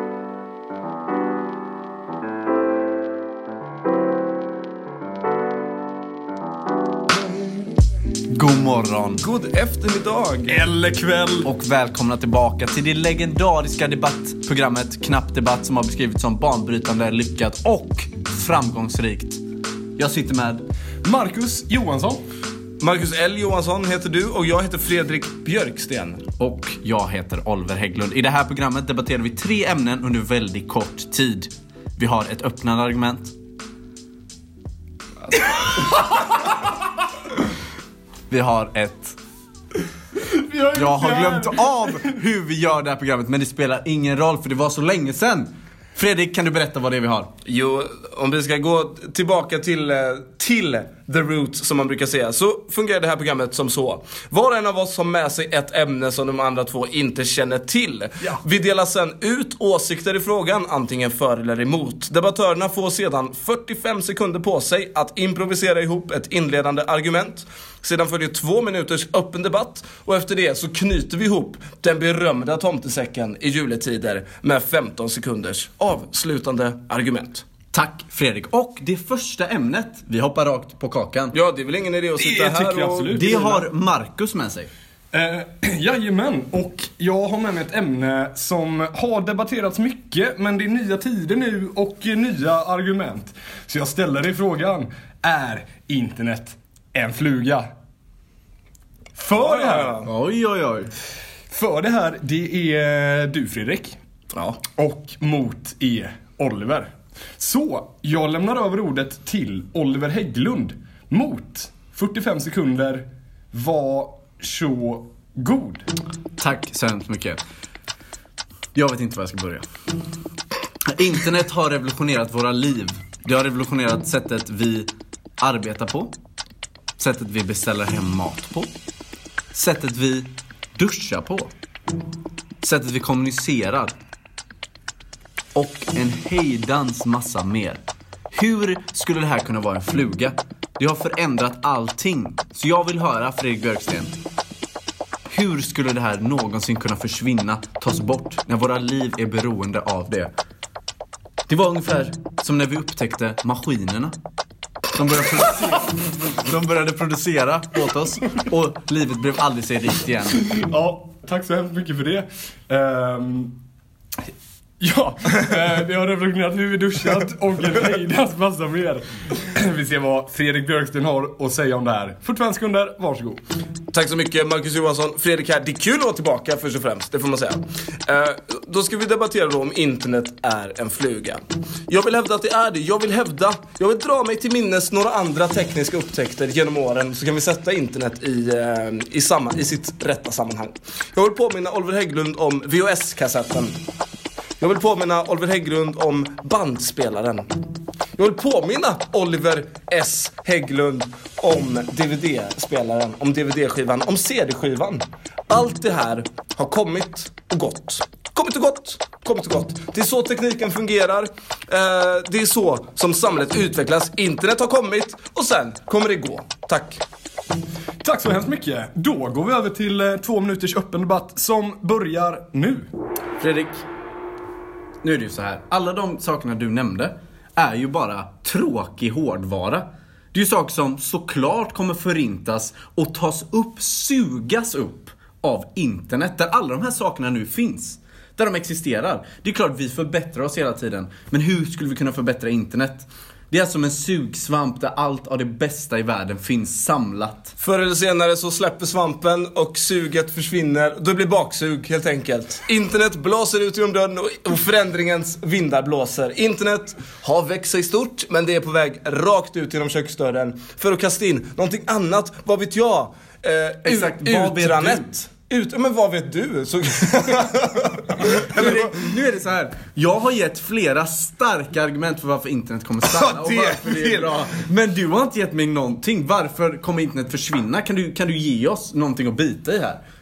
morgon God eftermiddag! Eller kväll. och välkomna tillbaka till det legendariska debattprogrammet Knapp Debatt som har beskrivits som banbrytande, lyckat och framgångsrikt. Jag sitter med Marcus Johansson. Marcus L Johansson heter du och jag heter Fredrik Björksten. och jag heter Oliver Hägglund. I det här programmet debatterar vi tre ämnen under väldigt kort tid. Vi har ett öppnande argument. Vi har ett... Jag har glömt av hur vi gör det här programmet men det spelar ingen roll för det var så länge sedan. Fredrik, kan du berätta vad det är vi har? Jo, om vi ska gå tillbaka till, eh, till the roots som man brukar säga, så fungerar det här programmet som så. Var och en av oss har med sig ett ämne som de andra två inte känner till. Ja. Vi delar sen ut åsikter i frågan, antingen för eller emot. Debattörerna får sedan 45 sekunder på sig att improvisera ihop ett inledande argument. Sedan följer två minuters öppen debatt och efter det så knyter vi ihop den berömda tomtesäcken i juletider med 15 sekunders avslutande argument. Tack Fredrik. Och det första ämnet, vi hoppar rakt på kakan. Ja, det är väl ingen idé att sitta tycker här jag och... absolut. Det har Marcus med sig. Eh, jajamän, och jag har med mig ett ämne som har debatterats mycket, men det är nya tider nu och nya argument. Så jag ställer dig frågan, är internet en fluga? För det här, Oj, oj, oj. för det här, det är du Fredrik. Ja. Och mot er Oliver. Så, jag lämnar över ordet till Oliver Hägglund. Mot 45 sekunder. Var så god. Tack så hemskt mycket. Jag vet inte var jag ska börja. Internet har revolutionerat våra liv. Det har revolutionerat sättet vi arbetar på. Sättet vi beställer hem mat på. Sättet vi duschar på. Sättet vi kommunicerar. Och en hejdans massa mer. Hur skulle det här kunna vara en fluga? Det har förändrat allting. Så jag vill höra Fredrik Björksten. Hur skulle det här någonsin kunna försvinna, tas bort, när våra liv är beroende av det? Det var ungefär som när vi upptäckte maskinerna. De började producera, de började producera åt oss och livet blev aldrig sig rikt igen. Ja, tack så hemskt mycket för det. Um ja, eh, det har revolutionerat hur vi duschat och en hejdans massa mer. Vi ser vad Fredrik Björksten har att säga om det här. 45 sekunder, varsågod. Tack så mycket Marcus Johansson. Fredrik här. Det är kul att vara tillbaka först och främst, det får man säga. Eh, då ska vi debattera då om internet är en fluga. Jag vill hävda att det är det. Jag vill hävda, jag vill dra mig till minnes några andra tekniska upptäckter genom åren så kan vi sätta internet i, eh, i, samma, i sitt rätta sammanhang. Jag vill påminna Oliver Hägglund om VHS-kassetten. Jag vill påminna Oliver Hägglund om bandspelaren. Jag vill påminna Oliver S Hägglund om DVD-spelaren, om DVD-skivan, om CD-skivan. Allt det här har kommit och gått. Kommit och gått, kommit och gått. Det är så tekniken fungerar. Eh, det är så som samhället utvecklas. Internet har kommit och sen kommer det gå. Tack. Tack så hemskt mycket. Då går vi över till eh, två minuters öppen debatt som börjar nu. Fredrik, nu är det ju så här. Alla de sakerna du nämnde är ju bara tråkig hårdvara. Det är ju saker som såklart kommer förintas och tas upp, sugas upp av internet. Där alla de här sakerna nu finns. Där de existerar. Det är klart vi förbättrar oss hela tiden. Men hur skulle vi kunna förbättra internet? Det är som en sugsvamp där allt av det bästa i världen finns samlat. Förr eller senare så släpper svampen och suget försvinner. Då blir baksug helt enkelt. Internet blåser ut genom dörren och- förändringens vindar blåser. Internet har växt sig stort men det är på väg rakt ut genom köksdörren för att kasta in någonting annat, vad vet jag? Eh, Exakt, vad vet utranet. Ut, men vad vet du? Så, Fredrik, nu är det så här. Jag har gett flera starka argument för varför internet kommer stanna och det- varför det det- är bra. Men du har inte gett mig någonting. Varför kommer internet försvinna? Kan du, kan du ge oss någonting att bita i här?